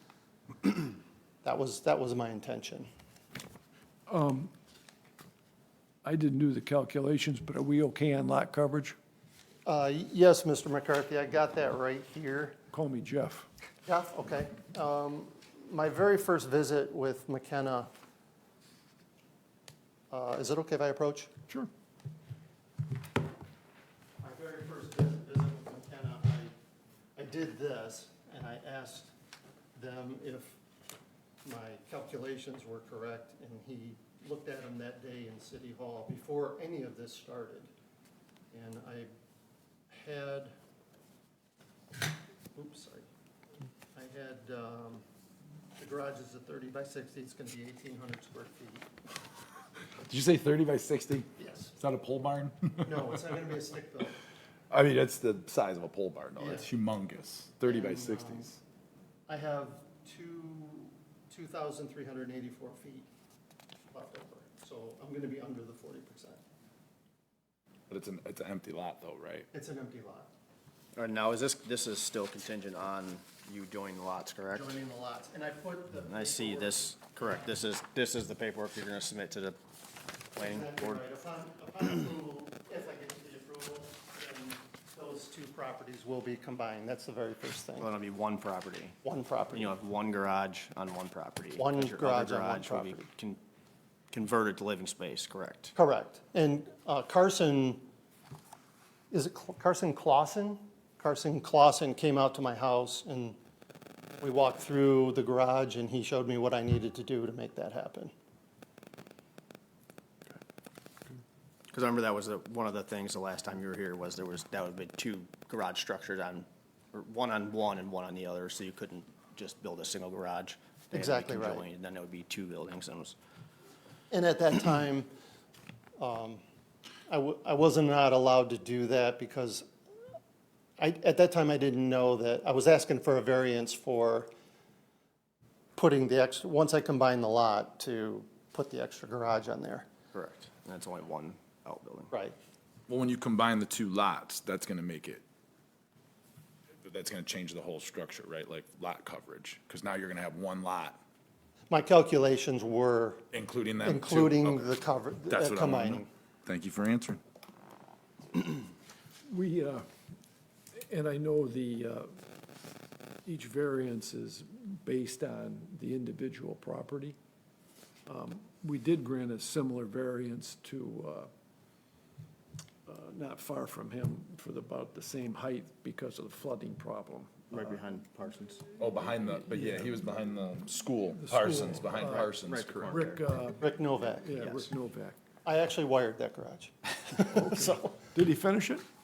That was, that was my intention. I didn't do the calculations, but are we okay on lot coverage? Uh, Yes, Mr. McCarthy, I got that right here. Call me Jeff. Yeah, okay. Um, My very first visit with McKenna, uh, is it okay if I approach? Sure. My very first visit visit with McKenna, I, I did this, and I asked them if my calculations were correct, and he looked at them that day in City Hall before any of this started. And I had, oops, I, I had, um, the garage is a thirty by sixty, it's gonna be eighteen hundred square feet. Did you say thirty by sixty? Yes, It's not a pole barn? no, it's not gonna be a stick built. I mean, that's the size of a pole barn, though. Yeah. That's humongous. Thirty by And, um, sixties. I have two, two thousand three hundred and eighty-four feet left over, so I'm gonna be under the forty percent. But it's an, it's an empty lot though, right? It's an empty lot. All right, now, is this, this is still contingent on you joining lots, correct? Joining the lots, and I put the. And I see paperwork- this, correct, this is, this is the paperwork you're gonna submit to the planning Exactly board? right. Upon, upon approval, if I get to the approval, then those two properties will be combined, that's the very first thing. Well, it'll be one property, One and property. you'll have one garage on one property. One but your other garage on one will be property. con- Converted to living space, correct? Correct. And uh, Carson, is it Cl- Carson Clausen? Carson Clausen came out to my house and we walked through the garage and he showed me what I needed to do to make that happen. Because I remember that was the- one of the things the last time you were here was there was, that would be two garage structures on, or one on one and one on the other, so you couldn't just build a single garage. They had to be Exactly right. conjoined, And then it would be two buildings, and it was, And at that time, um, I wa- I was not allowed to do that because I, at that time, I didn't know that, I was asking for a variance for putting the extra, once I combined the lot, to put the extra garage on there. correct, and that's only one outbuilding. Right. Well, when you combine the two lots, that's gonna make it, that's gonna change the whole structure, right? Like lot coverage, because now you're gonna have one lot, My calculations were including them. two. including Okay. the cover, That's uh, what I wanna know. combining. Thank you for answering. We, uh, and I know the, uh, each variance is based on the individual property. Um, We did grant a similar variance to, uh, uh, not far from him, for the- about the same height because of the flooding problem. Right behind Parsons. Oh, behind the, but yeah, he was behind the school, school, Parsons, behind Parsons, right the correct. Rick, uh, Rick Novak. yeah, Rick Yes. Novak. I actually wired that garage. So Did he finish it?